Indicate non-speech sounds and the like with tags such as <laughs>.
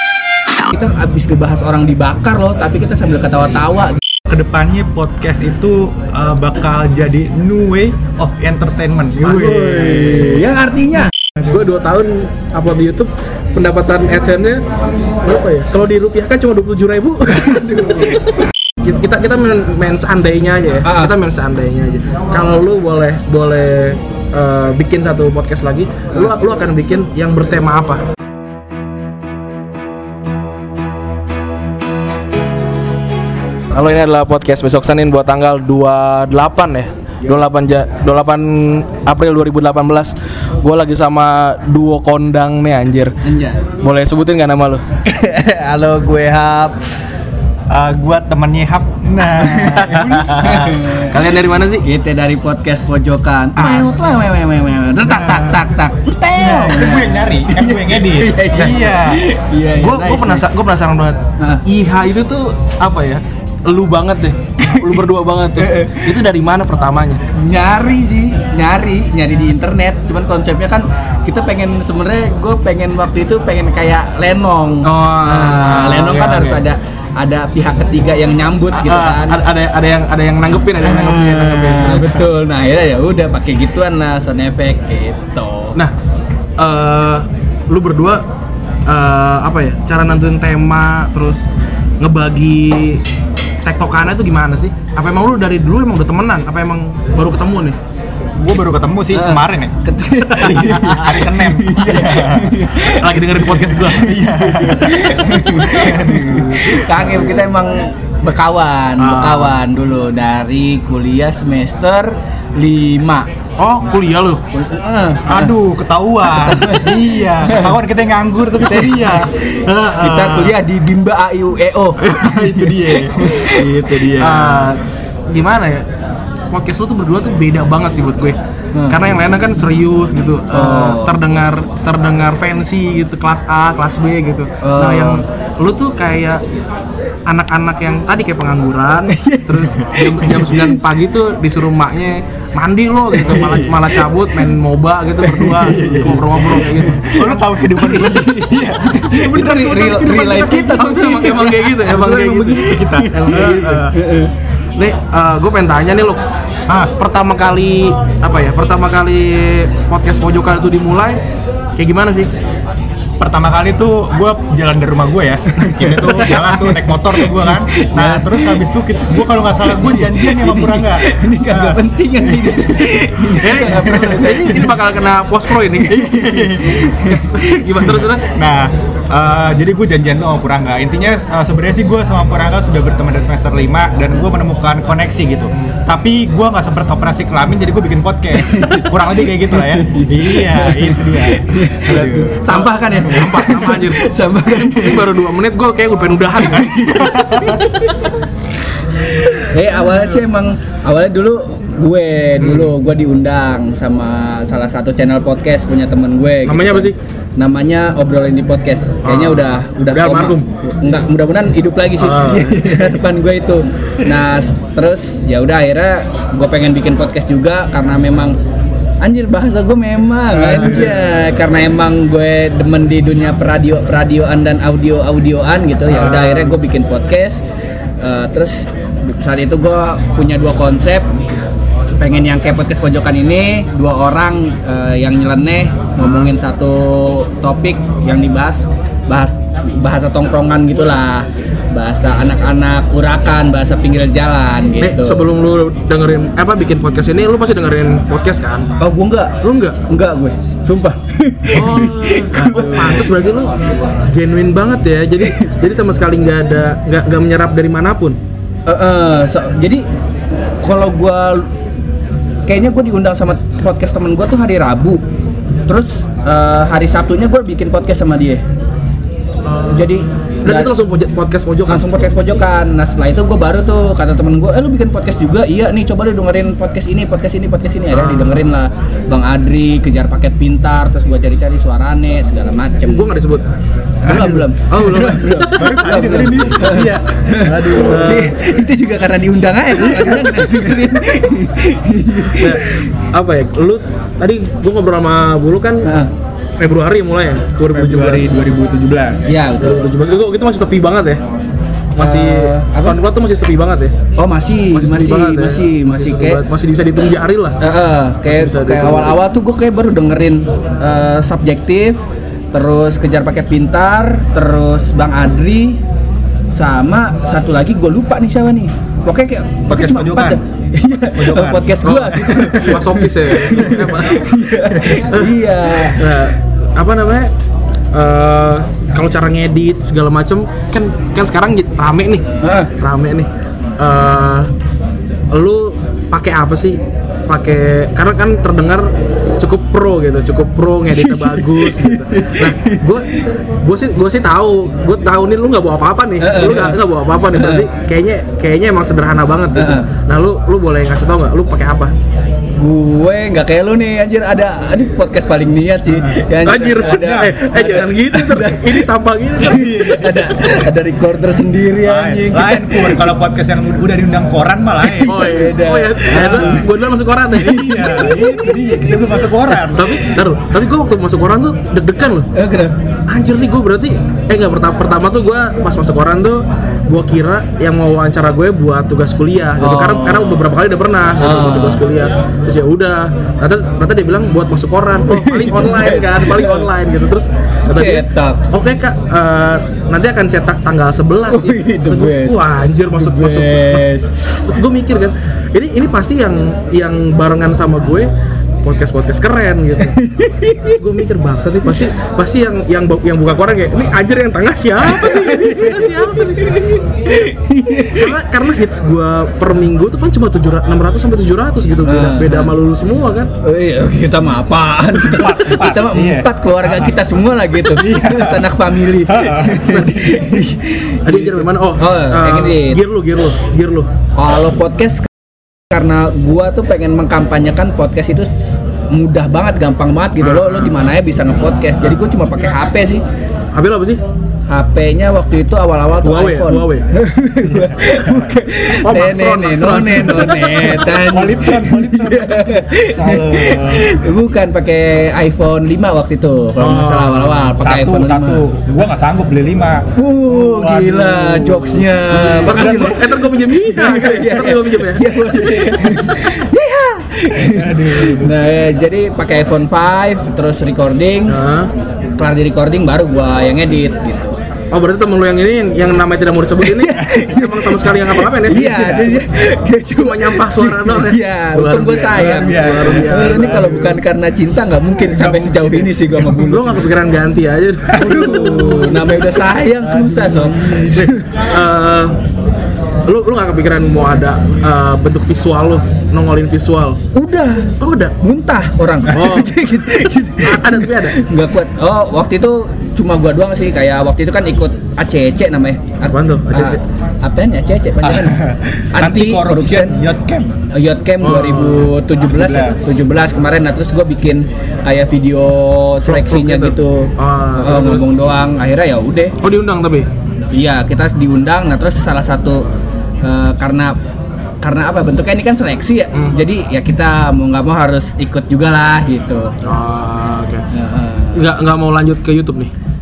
Kita abis ngebahas orang dibakar loh, tapi kita sambil ketawa-tawa. Ke depannya podcast itu uh, bakal jadi new way of entertainment. Wih. Yang artinya gue dua tahun upload di YouTube pendapatan AdSense-nya berapa ya? Kalau dirupiahkan cuma dua puluh ribu. <laughs> kita kita main, main seandainya aja ya. Ah. Kita main seandainya aja. Kalau lu boleh boleh eh, bikin satu podcast lagi, lu lu akan bikin yang bertema apa? Halo ini adalah podcast besok Senin buat tanggal 28 ya 28 ja, 28 April 2018 Gue lagi sama duo kondang nih anjir. Boleh sebutin gak nama lu? <laughs> Halo gue Hap. Uh, gua temennya Hap. Nah, <laughs> Kalian dari mana sih? kita dari podcast pojokan. Ah. Tak tak tak tak. Teo. kan gue yang nyari, kan gue yang edit. Iya. Iya, Gue nice, gue penasaran gue penasaran banget. Ah. IH itu tuh apa ya? Lu banget deh. Lu berdua banget tuh. <laughs> itu dari mana pertamanya? nyari sih nyari nyari di internet cuman konsepnya kan kita pengen sebenarnya gue pengen waktu itu pengen kayak lenong Oh, nah, lenong oke, kan harus ada ada pihak ketiga yang nyambut gitu Ah, kan ada, ada ada yang ada yang nanggepin, ada yang nanggepin, nanggepin. Ah, betul nah akhirnya ya udah pakai gituan lah sound effect gitu Nah, eh lu berdua eh apa ya? Cara nentuin tema terus ngebagi tektokannya itu gimana sih? Apa emang lu dari dulu emang udah temenan? Apa emang baru ketemu nih? Gue baru ketemu sih Ah. kemarin ya. <laughs> Hari Senin. Lagi dengerin podcast gua. Kagem kita emang bekawan Ah. bekawan dulu dari kuliah semester 5 Oh, kuliah lu? Eh, Aduh, ketahuan. <laughs> iya, ketahuan kita yang nganggur tapi kuliah. <laughs> kita kuliah di Bimba AIUEO itu dia. Itu dia. Eh, gimana ya podcast lu tuh berdua tuh beda banget sih buat gue Hmm. karena yang lainnya kan serius gitu eh, Oh. terdengar terdengar fancy gitu kelas A kelas B gitu Oh. nah yang lu tuh kayak anak-anak yang tadi kayak pengangguran <laughs> terus jam, jam 9 pagi tuh disuruh maknya mandi lo gitu malah malah cabut main moba gitu berdua terus <laughs> ngobrol-ngobrol kayak gitu Oh, lu tahu kehidupan kita sih? Iya. itu real, life kita Oh, emang, emang kayak gitu emang kayak gitu kita. Gitu. Nih, gue pengen tanya nih lo, Ah. pertama kali apa ya? Pertama kali podcast pojokan itu dimulai, kayak gimana sih? pertama kali tuh gue jalan dari rumah gue ya <laughs> kita tuh jalan tuh naik motor tuh gue kan nah terus habis itu gue kalau nggak salah gue janjian sama Purangga ini kagak Nah, penting Eh, <laughs> ini, ini bakal kena post pro ini. <laughs> gimana terus terus? Nah, eh, jadi gue janjian tuh sama Purangga. Intinya eh, sebenarnya sih gue sama Purangga sudah berteman dari semester 5 dan gue menemukan koneksi gitu. Tapi gue nggak sempat operasi kelamin, jadi gue bikin podcast. <laughs> Kurang lebih kayak gitu lah ya. iya, itu dia. Aduh. sampah kan ya Sampah, sampah anjir. sampah kan Ini baru dua menit, gue kayak gue pengen udahan kan? <laughs> Eh awalnya sih emang awalnya dulu gue dulu gue diundang sama salah satu channel podcast punya temen gue. gitu Namanya apa kan. sih? Namanya obrolin di podcast. Kayaknya Ah. udah udah Udah koma. Enggak, mudah-mudahan hidup lagi sih. Ah. <laughs> Harapan gue itu. Nah, terus ya udah akhirnya gue pengen bikin podcast juga karena memang Anjir bahasa gue memang anjir karena emang gue demen di dunia radio radioan dan audio audioan gitu ya udah Ah. akhirnya gue bikin podcast Eh, terus saat itu gue punya dua konsep pengen yang kayak podcast pojokan ini dua orang eh, yang nyeleneh ngomongin satu topik yang dibahas bahas bahasa tongkrongan gitulah bahasa anak-anak urakan bahasa pinggir jalan gitu sebelum lu dengerin apa bikin podcast ini, lu pasti dengerin podcast kan? oh gue enggak Lu enggak? enggak gue sumpah Oh, pantas berarti lu genuine banget ya. Jadi <laughs> jadi sama sekali nggak ada nggak nggak menyerap dari mana pun. Eh, eh, so- jadi kalau gua kayaknya gue diundang sama podcast temen gua tuh hari Rabu. Terus eh, hari Sabtunya gue bikin podcast sama dia. Jadi Dan nggak- itu langsung podcast pojokan. langsung podcast pojokan nah setelah itu gue baru tuh kata temen gue eh lu bikin podcast juga iya nih coba lu dengerin podcast ini podcast ini podcast ini akhirnya Ah. didengerin lah Bang Adri kejar paket pintar terus gue cari-cari suarane segala macem Gue nggak disebut. belum belum Oh belum. Baru tadi dengerin. <laughs> Iya. Aduh. Itu juga karena diundang aja dengerin Nah, apa ya? Lu tadi gue ngobrol sama Bulu kan Nah, Februari mulai ya 2017 Februari 2017. Iya betul. 2017 itu, itu masih sepi banget ya masih apa? SoundCloud tuh masih sepi banget ya Oh masih masih masih banget ya? masih masih kayak banget. masih bisa dihitung jari lah Eh, eh, kayak kayak awal-awal tuh gue kayak baru dengerin eh, subjektif, terus kejar paket pintar, terus Bang Adri, sama satu lagi gue lupa nih siapa nih. Pokoknya kayak Podcast cuma empat dah. Iya, podcast gue Oh, gitu. <laughs> Mas Sopis ya? <laughs> Iya. Apa namanya eh kalau cara ngedit segala macem kan kan sekarang rame nih. Heeh. rame nih. Eh lu pakai apa sih? Pakai karena kan terdengar cukup pro gitu cukup pro ngeditnya <laughs> bagus gitu. Nah gue gue sih gue sih tahu gue tahu nih lu nggak bawa apa apa nih lu nggak bawa apa apa nih berarti kayaknya kayaknya emang sederhana banget gitu. Nah lu lu boleh ngasih tau nggak lu pakai apa? Gue nggak kayak lu nih anjir ada ada podcast paling niat sih. Ya, anjir ada eh, eh jangan gitu tuh <laughs> ini sampah gitu tuh. ada ada recorder sendiri anjing. lain pur. Kalau podcast yang udah diundang koran mah lain. Oh iya, oh iya, gue dulu masuk koran. Ya. iya, itu dia. Kita belum masuk koran. tapi, taruh, tapi gue waktu masuk koran tuh deg-degan loh. Eh, kenapa? Anjir nih gue berarti, eh nggak pertama pertama tuh gue pas masuk koran tuh gue kira yang mau wawancara gue buat tugas kuliah gitu Oh. karena karena beberapa kali udah pernah gitu, buat Oh. tugas kuliah terus ya udah ternyata ternyata dia bilang buat masuk koran oh paling online kan paling online gitu terus kata dia Cetak. oke kak eh, nanti akan cetak tanggal 11 Wih, the Kata gua, best. wah anjir masuk The masuk best. Terus gue mikir kan, ini ini pasti yang yang barengan sama gue podcast podcast keren gitu. <laughs> gue mikir bangsa nih pasti pasti yang yang yang buka koran kayak ini ajar yang tengah siapa nih? Ini siapa nih? <laughs> karena karena hits gue per minggu tuh kan cuma tujuh enam ratus sampai tujuh ratus gitu beda Ah. beda sama lulu semua kan. Oh iya, kita mah apaan? <laughs> Kita, kita mah iya. empat keluarga kita semua lah gitu. Sanak family. Tadi ajar mana? Oh, Oh, ini. gear lu, gear lu, gear lu. Kalau podcast karena gua tuh pengen mengkampanyekan podcast itu mudah banget, gampang banget gitu loh. Lo di mana ya bisa nge-podcast. Jadi gua cuma pakai HP sih. Habis apa sih? HP-nya waktu itu awal-awal tuh Huawei, iPhone. Huawei. <laughs> Oh, Maxtron, Nene, Maxtron. none, none, tan. Politron, Salah. <laughs> Bukan pakai iPhone 5 waktu itu. Kalau nggak salah awal-awal pakai iPhone 5. satu. Gua nggak sanggup beli lima. Uh, Waduh. gila jokesnya. Makasih lu. Eh, ntar gue pinjem Mia. Iya, Ntar gue pinjem ya. Nah, ya, jadi pakai iPhone 5 terus recording, Nah. kelar di recording baru gua yang edit gitu. Oh berarti temen lu yang ini yang, yang namanya tidak mau disebut ini <laughs> emang sama sekali yang ngapa-ngapain ya? Iya, dia, dia, dia Cuma nyampah suara doang ya? Iya, untung gue sayang. Biasa. Ini kalau bukan karena cinta nggak mungkin sampai sejauh ini sih gua sama Lu Bulu. gak kepikiran ganti aja? Aduh, namanya udah sayang susah sob. Eh, lu lu gak kepikiran mau ada eh, bentuk visual lu nongolin visual? Udah, Oh udah. muntah orang. Oh. <laughs> gitu, gitu. ada tapi ada. Nggak kuat. Oh, waktu itu cuma gua doang sih. Kayak waktu itu kan ikut ACC namanya. Apaan tuh, ACC? Ah, apaan ya ACC panjangan? <laughs> Anti Corruption Yacht Camp. Youth Camp Oh. 2017 ya? 17 kemarin nah terus gue bikin kayak video seleksinya gitu. gitu, Ah, Oh, terus, ngomong doang akhirnya ya udah Oh diundang tapi? iya kita diundang nah terus salah satu eh, karena karena apa bentuknya ini kan seleksi ya Hmm. jadi ya kita mau nggak mau harus ikut juga lah gitu Oh, oke. Heeh. Nggak nggak mau lanjut ke YouTube nih?